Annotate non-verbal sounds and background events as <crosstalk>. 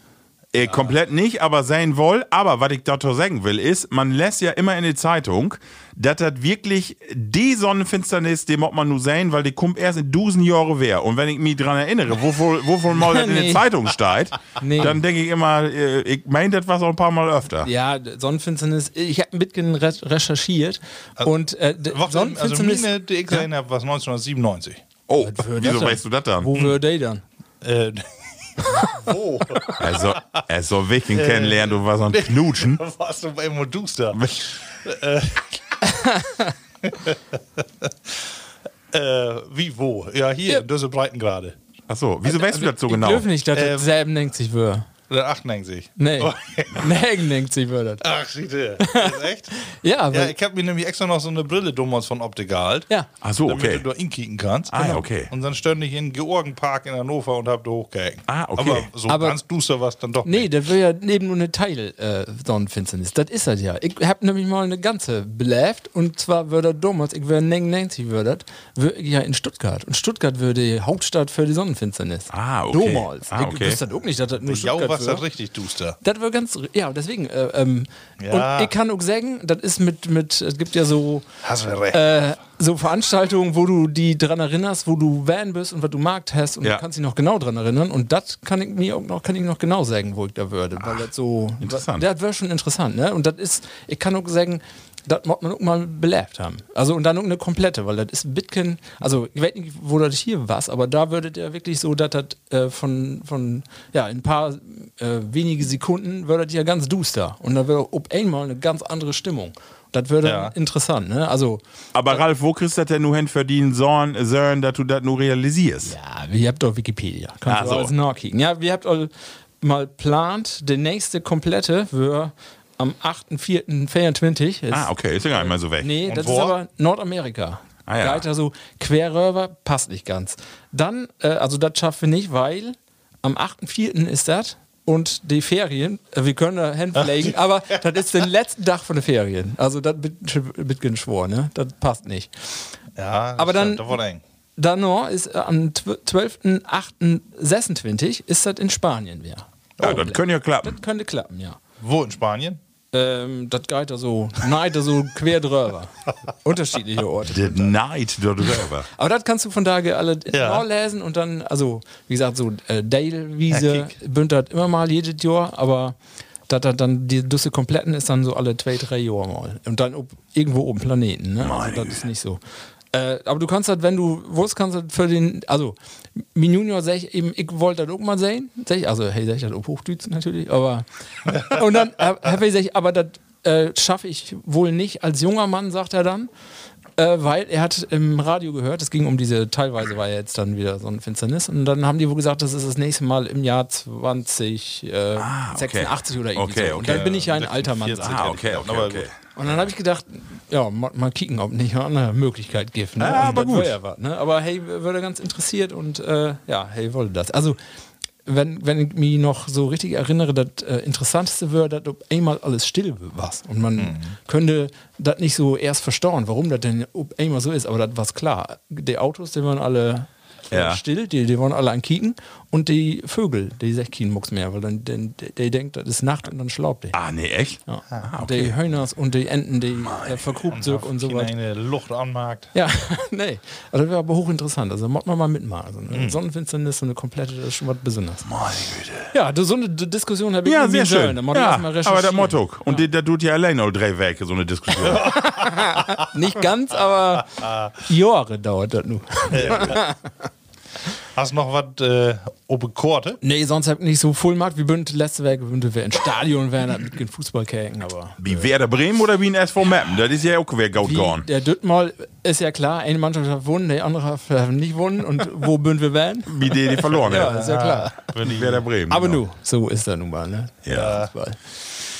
Äh, komplett nicht, aber sein wohl. Aber was ich dazu sagen will, ist, man lässt ja immer in die Zeitung, dass das wirklich die Sonnenfinsternis, die muss man nur sehen, weil die kommt erst in Dusen Jahre wär. Und wenn ich mich dran erinnere, wovon, wovon mal das in <laughs> Nee. der Zeitung steht, Nee. dann denke ich immer, äh, ich mein das was auch ein paar Mal öfter. Ja, d- Sonnenfinsternis, ich habe ein bisschen re recherchiert und äh, d- Was, also Sonnenfinsternis... meine, die ich gesehen habe, was 1997. Oh, Was für wieso das weißt du das dann? wo würde die dann? Äh, <laughs> wo? Er soll, Also, er soll Wichteln kennenlernen, du warst <laughs> so ein Knutschen. warst du bei Moduster? äh, wie wo? Ja, hier, Ja. in Düssel Breitengrade. Achso, wieso weißt du das so genau? Ich glaube nicht, dass Ähm. das selben denkt sich würde. Oder 98. Nee, <laughs> Oh, Nägen denkt sich würde. <laughs> Ach, sieh <laughs> dir. Ist echt? Ja, aber... ja, ich habe mir nämlich extra noch so eine Brille damals von Optik gehalten. Ja. Achso, okay. Damit du da inkicken kannst. Ah, ja, okay. Und dann stand ich in Georgenpark in Hannover und hab da hochgehängt. Ah, okay. Aber so Aber- ganz duster war es dann doch Nee, nicht. das wäre ja eben nur eine Teil-Sonnenfinsternis. das ist das ja. Ich hab nämlich mal eine ganze beläft und zwar würde das damals, ich wäre 99 würde das, wär ich ja in Stuttgart. Und Stuttgart würde die Hauptstadt für die Sonnenfinsternis. Ah, okay. Damals. Ah, okay. Ich wüsste das auch nicht, dass das nur Ja, Stuttgart was ist das richtig duster. Das war ganz, ja, deswegen. Äh, ähm, Ja. Und ich kann auch sagen, das ist mit, mit, es gibt ja so, Hast du recht. äh, so Veranstaltungen, wo du die dran erinnerst, wo du Van bist und was du Markt hast und Ja. du kannst dich noch genau dran erinnern. Und das kann ich mir auch noch, kann ich noch genau sagen, wo ich da würde. Weil das so, interessant. Das wäre schon interessant, ne? Und das ist, ich kann auch sagen, das muss man auch mal belebt haben. Also und dann auch eine komplette, weil das ist ein bisschen, also ich weiß nicht, wo das hier war, aber da würde der wirklich so, dass das äh, von, von, ja, in ein paar äh, wenige Sekunden würde das ja ganz duster. Und dann wäre ob einmal eine ganz andere Stimmung. Das würde Ja. interessant, ne? Also Aber Ralf, wo kriegst du das denn nur hin verdienen sollen, sollen, dass du das nur realisierst? Ja, wir habt doch Wikipedia. Kannst Ah, du so. alles nachkicken. Ja, wir habt all mal plant, der nächste komplette für am 8.4.24 ist. Ah, okay, ist ja gar nicht mal so weg. Nee, Und das wo? ist aber Nordamerika. Ah, ja. Weiter so querröver passt nicht ganz. Dann, äh, also das schaffen wir nicht, weil am 8.4. ist das und die Ferien, äh, wir können da hinfliegen, aber das ist der letzte Tag von den Ferien. Also das wird schwor, ne? Das passt nicht. Ja, das aber dann- stimmt, das war eng. Dann noch ist äh, am 12.08.26 ist das in Spanien wieder. Ja, das könnte ja klappen. Das könnte klappen, ja. Wo in Spanien? Ähm, das geht da so, neid da so quer <laughs> drüber. Unterschiedliche Orte. The Night dort drüber. Aber das kannst du von daher alle Ja. genau lesen und dann, also wie gesagt, so äh, Dale Wiese Ja, kick. bündert immer mal jedes Jahr, aber dass das dann die Dusse kompletten ist dann so alle zwei, drei Jahre mal. Und dann ob, irgendwo oben Planeten, ne? Also das ist nicht so. Äh, aber du kannst das, wenn du wusst, kannst das für den, also mein Junior sag ich eben, ich wollte das auch mal sehen, sag ich, also hey, sag ich das auch Hochdütz natürlich, <laughs> aber und dann habe hab ich gesagt, aber das äh, schaffe ich wohl nicht als junger Mann, sagt er dann. Äh, weil er hat im Radio gehört, es ging um diese, teilweise war ja jetzt dann wieder so ein Finsternis und dann haben die wohl gesagt, das ist das nächste Mal im Jahr 2086 äh, 86 oder irgendwie Ah, Okay, so. Und okay. dann bin ich ja ein alter Mann. 46 sagt Ah, er. okay, okay, Aber okay. gut. Und dann habe ich gedacht, ja, mal, mal kicken, ob nicht eine andere Möglichkeit gibt. Ne? Ah, Und aber das gut. war ja was, ne? Aber hey, würde ganz interessiert und äh, ja, hey, wollte das. Also, wenn, wenn ich mich noch so richtig erinnere, das äh, Interessanteste wäre, dass ob einmal alles still war. Und man Mhm. könnte das nicht so erst verstauen, warum das denn ob einmal so ist. Aber das war klar. Die Autos, die waren alle Ja. still, die, die waren alle an Kieken. Und die Vögel, die sagt keinen Mucks mehr, weil dann, dann der denkt, das ist Nacht und dann schlaubt die. Ah, nee, echt? Ja. Die Höhners und die Enten, die äh, verkrupt sind und so China weiter. eine Lucht anmarkt. Ja, <laughs> nee. Also das wäre aber hochinteressant. Also muss man mal mitmachen. Also eine Sonnenfinsternis, so eine komplette, das ist schon was Besonderes. Meine Güte. Ja, du, so eine D- Diskussion habe ich Ja, irgendwie sehr schön. schön. Da muss ich Ja, erst mal aber der recherchieren. Motto. Und der tut ja allein auch drei Werke, so eine Diskussion. <laughs> Nicht ganz, aber Jahre dauert das nur. Hast noch was äh, oben Ähm, Korte? Nee, sonst hab ich nicht so Vollmarkt wie Bünd. Letzte Werk Bünd wäre im Stadion, wären das mit den Fußballkäken, aber... Wie Werder Bremen oder wie ein SV Mappen? Das ist ja auch wer Goat Wie, gone. der Düttmal ist ja klar, eine Mannschaft hat gewonnen, die andere hat nicht gewonnen. Und wo Bünd wir wären? Wie die, die verloren Ja, hat. ist ja klar. Wenn die, Werder Bremen. Aber genau. nu, so ist er nun mal, ne? Ja. Fußball.